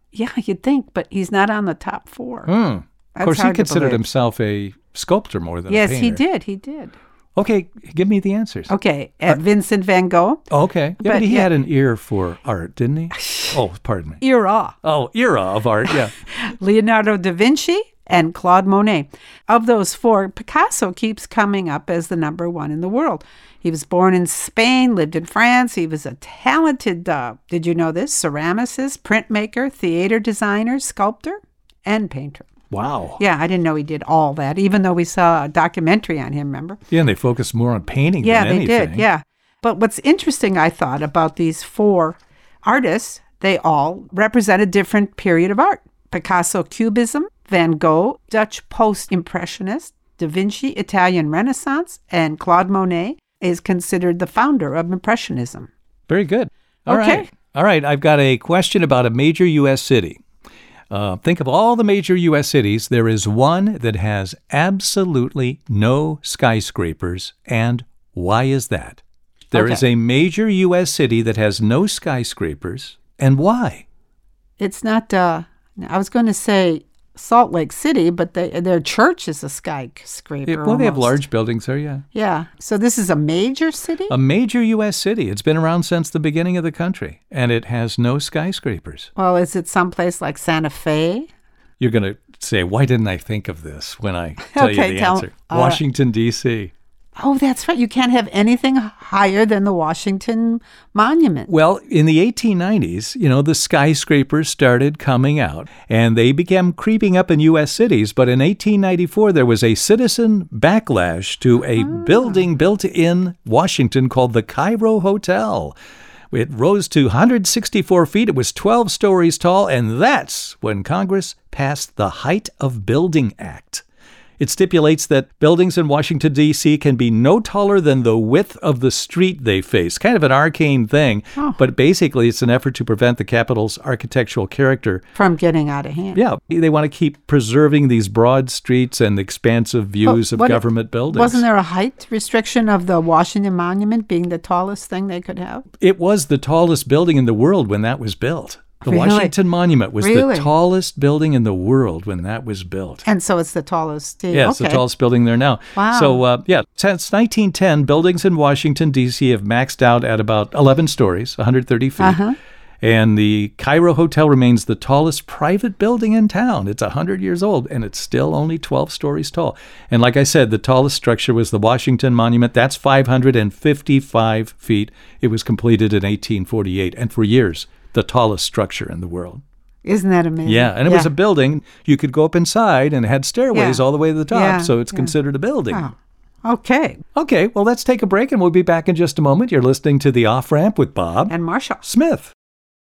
Yeah, you'd think, but he's not on the top four. Hmm. Of That's course, he hard to considered believe. himself a sculptor more than Yes, a he painter. did. He did. Okay, give me the answers. Okay, uh, Vincent van Gogh, Okay. Yeah, but, But he yeah. had an ear for art, didn't he? oh, pardon me. Era, Oh, era of art. Yeah. Leonardo da Vinci, and Claude Monet. Of those four, Picasso keeps coming up as the number one in the world. He was born in Spain, lived in France. He was a talented, uh, did you know this, ceramicist, printmaker, theater designer, sculptor, and painter. wow. Yeah, I didn't know he did all that, even though we saw a documentary on him, remember? Yeah, and they focused more on painting Yeah, than they anything. did. Yeah. But what's interesting, I thought, about these four artists, they all represent a different period of art Picasso, Cubism, Van Gogh, Dutch Post Impressionist, Da Vinci, Italian Renaissance, and Claude Monet is considered the founder of Impressionism. Very good. All right. Okay. All right. I've got a question about a major U.S. city. Uh, think of all the major U.S. cities. There is one that has absolutely no skyscrapers. And why is that? There is Okay. a major U.S. city that has no skyscrapers. And why? It's not. Uh, I was going to say Salt Lake City, but they, their church is a skyscraper. It- well, they have almost. large buildings there, yeah. Yeah. So this is a major city. A major U.S. city. It's been around since the beginning of the country, and it has no skyscrapers. well, is it someplace like Santa Fe? You're going to say, why didn't I think of this when I tell Okay, you the tell- answer? all right. Washington, D.C. Oh, that's right. You can't have anything higher than the Washington Monument. Well, in the 1890s, you know, the skyscrapers started coming out and they began creeping up in U.S. cities. But in 1894, there was a citizen backlash to a Ah. building built in Washington called the Cairo Hotel. It rose to 164 feet. It was 12 stories tall. And that's when Congress passed the Height of Building Act. It stipulates that buildings in Washington, D.C. can be no taller than the width of the street they face. Kind of an arcane thing, but basically it's an effort to prevent the capital's architectural character. From getting out of hand. Yeah, they want to keep preserving these broad streets and expansive But views of what- government buildings. Wasn't there a height restriction of the Washington Monument being the tallest thing they could have? It was the tallest building in the world when that was built. The Really? Washington Monument was Really? the tallest building in the world when that was built. And so it's the tallest. uh, Yeah, it's the okay. tallest building there now. Wow. So, uh, yeah, since 1910, buildings in Washington, D.C. have maxed out at about 11 stories, 130 feet. Uh-huh. And the Cairo Hotel remains the tallest private building in town. It's 100 years old, and it's still only 12 stories tall. And like I said, the tallest structure was the Washington Monument. That's 555 feet. It was completed in 1848, and for years, the tallest structure in the world. Isn't that amazing? Yeah, and it was a building. You could go up inside and it had stairways Yeah. all the way to the top, Yeah, so it's yeah. considered a building. Wow. Ah, Okay. Okay, well, let's take a break and we'll be back in just a moment. You're listening to The Off Ramp with Bob And Marshall. Smith.